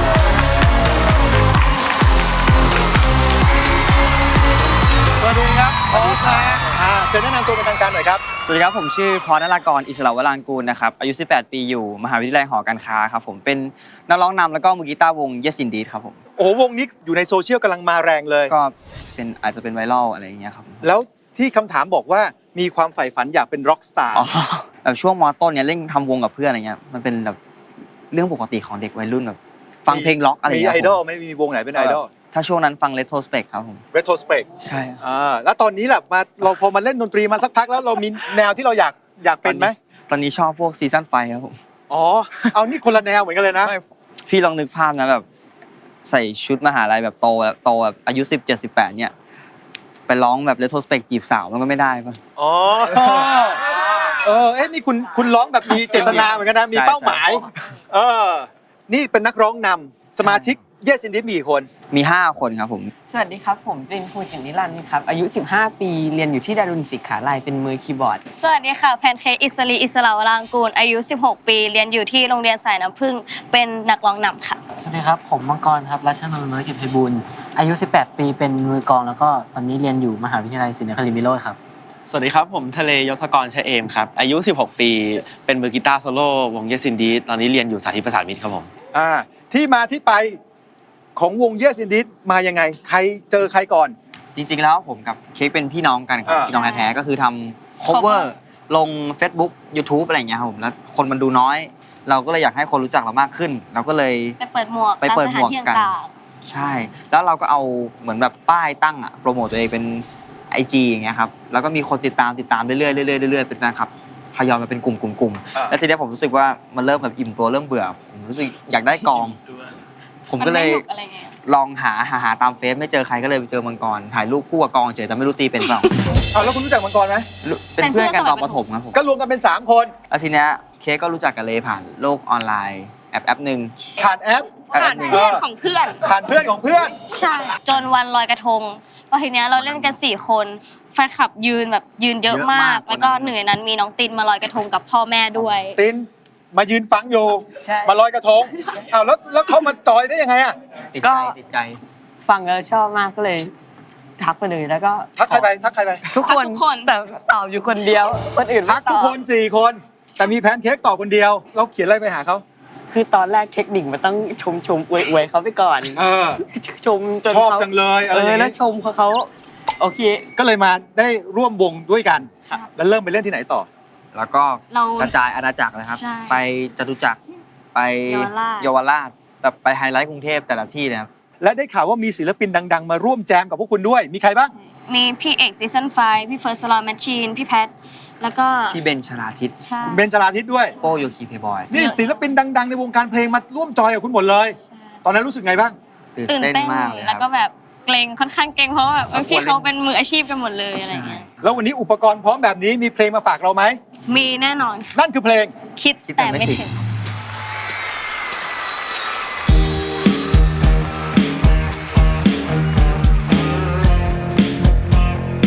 สวัสดีครับพอครับอ่าเชิญแนะนำตัวเป็นทางการหน่อยครับ สวัสดีครับ ผมชื่อพรนรากรอิสระวรางกูลนะครับอายุ 18 ปีอยู่ มหาวิทยาลัยหอการค้าครับผมเป็นนักร้องนำแล้วก็มือกีตาร์วง Yes Indeed ครับผมโอ้โหวงนี้อยู่ในโซเชียลกำลังมาแรงเลย ก็เป็นอาจจะเป็นไวรัลอะไรอย่างเงี้ยครับผมแล้วที่คำถามบอกว่ามีความใฝ่ฝันอยากเป็นร็อกสตาร์อ๋อแบบช่วงมต้นเนี่ยเล่นทำวงกับเพื่อนอะไรเงี้ยมันเป็นแบบเรื่องปกติของเด็กวัยรุ่นแบบฟังเพลงล็อกอะไรมีเงี้ยไอดอลผมไม่มีวงไหนเป็นไอดอล ถ้าช่วงนั้นฟัง Retrospect ครับผม Retrospect ใช่อ่าแล้วตอนนี้แหละมาเราพอมาเล่นดนตรีมาสักพักแล้วเรามีแนวที่เราอยากอยากเป็นไหมตอนนี้ชอบพวกซีซันไฟครับผมอ๋อเอานี่คนละแนวเหมือนกันเลยนะพี่ลองนึกภาพนะแบบ ใส่ชุดมหาลัยแบบโตแบบโตแบบอายุ17 18เนี่ย ไปร้องแบบ Retrospect จีบสาวมันก็ไม่ได้ป่ะอ๋อ เออ เอ๊ะ นี่คุณ คุณร้องแบบมีเจตนาเหมือนกันนะ มีใช่เป้าหมาย เออ นี่เป็นนักร้องนำ สมาชิก เยสินดิมีกี่คน มี 5 คนครับผม สวัสดีครับ ผมจินพูดอย่างนิรันดร์ครับ อายุ 15 ปีเรียนอยู่ที่ดารุณศิกขาลัยเป็นมือคีย์บอร์ด สวัสดีค่ะแพนเค้กอิสรีอิสลาวรางกูลอายุ 16 ปี เรียนอยู่ที่โรงเรียนสายน้ำพึ่งเป็นนักร้องนำค่ะ สวัสดีครับ ผมมังกรครับรัชนนท์เมอร์กิจไพบูลย์อายุ 18 ปีเป็นมือกลองแล้วก็ตอนนี้เรียนอยู่มหาวิทยาลัยศรีนครินทร์วิโรธครับ สวัสดีครับ ผมทะเลยศกรชะเอมครับ อายุ 16 ปี เป็นมือกีตาร์โซโล่วงเยสินดีตอนนี้เรียนอยู่สาธิตประสานมิตรครับผม อ่า ที่มาที่ไป ของวงเยสินดิมายังไง ใครเจอใครก่อน จริงๆแล้วผมกับเค้กเป็นพี่น้องกันครับอ่า พี่น้องแท้ๆก็คือทำ cover ลง Facebook YouTube อะไรอย่างเงี้ยครับผมแล้วคนมันดูน้อย เราก็เลยอยากให้คนรู้จักเรามากขึ้น เราก็เลย ไปเปิดหมวกไปเปิดหมวกตาสถานที่กันต่างใช่ แล้วเราก็เอาเหมือนแบบป้ายตั้งอะโปรโมทตัวเองเป็น IG อย่างเงี้ยครับแล้วก็มีคนติดตามติดตามเรื่อยๆเรื่อยๆเรื่อยๆเป็นแฟนคลับทยอยมาเป็นกลุ่มกลุ่มกลุ่มอ่าแล้วทีเนี้ยผมรู้สึกว่ามันเริ่มแบบอิ่มตัวเริ่มเบื่อผมรู้สึกอยากได้กองๆ ผมนก็เลยไหนุอะไรเงี้ยลองหาหาหาตามเฟซไม่เจอใครก็เลยไปเจอมังกรถ่ายรูปคู่กับกองเฉยแต่ไม่รู้ตีเป็นเปล่า เอาแล้วคุณรู้จักมังกรไหมเป็นเพื่อนกันตอนประถมครับผมก็รวมกันเป็น 3 คน แล้วทีเนี้ยเค้กก็รู้จักกับเลผ่านโลกออนไลน์แอปแอปหนึ่ง ผ่านแอปแอปแอผ่านปหนึ่งเพื่อนของเพื่อน ผ่านเพื่อนของเพื่อน ใช่ จนวันลอยกระทงพอทีเนี้ยเราเล่นกัน4คนแฟนคลับยืนแบบยืนเยอะเยอะมามาก ก แล้วก็หนึ่งในนั้นมีน้องตินมาลอยกระทงกับพ่อแม่ด้วย ติน มายืนฟังอยู่ ใช่ มาลอยกระทงเอาแล้วแล้วเขามาจอยได้ยังไงอะติดก็ใจติดใจ ฟังแล้วชอบมากก็เลย ทักไปเลยแล้วก็ทักใครไปทักใครไปทุกคนทักทุกคน แต่ตอบอยู่คนเดียวคนอื่นไม่ทักทุกตอบคนสี่คน แต่มีแพนเค้กตอบคนเดียว เราเขียนอะไรไปหาเขาคือตอนแรกเทคนิคมันต้องชมชมอวยอวยเขาไปก่อนเออ ชมจนชอบเขาจังเลยเออะไรออย่างแล้นี้วชมเขาเขาโอเค ก็เลยมาได้ร่วมวงด้วยกัน ครับ แล้วเริ่มไปเล่นที่ไหนต่อ แล้วก็เรากระจายอาณาจักรเลยครับ ใช่ไปจตุจักรไปเยาวราช เยาวราชแบบไปไฮไลท์กรุงเทพแต่ละที่เลยครับ และได้ข่าวว่ามีศิลปินดัง ๆ มาร่วมแจมกับพวกคุณด้วย มีใครบ้าง มีพี่เอกซีซันไฟพี่เฟิร์สสลอแมชชีน พี่แพท แล้วก็พี่เบนชลาทิศใช่ คุณเบนจราทิตด้วย โป้โยคีเพย์บอยนี่ศิลปินดัง ๆ ในวงการเพลงมาร่วมจอยกับคุณหมดเลย ตอนนั้นรู้สึกไงบ้าง ตื่นตื่นเต้นเต้นมากเลยคแล้วรับก็แบบเกรงค่อนข้างเกรงเพราะว่าแบบเออครัพี่บเขาเป็นมืออาชีพกันหมดเลยอะไรเงี้ย แล้ววันนี้อุปกรณ์พร้อมแบบนี้มีเพลงมาฝากเราไหม มีแน่นอน นั่นคือเพลง คิดคิดแต่แต่ไม่ไม่ถึง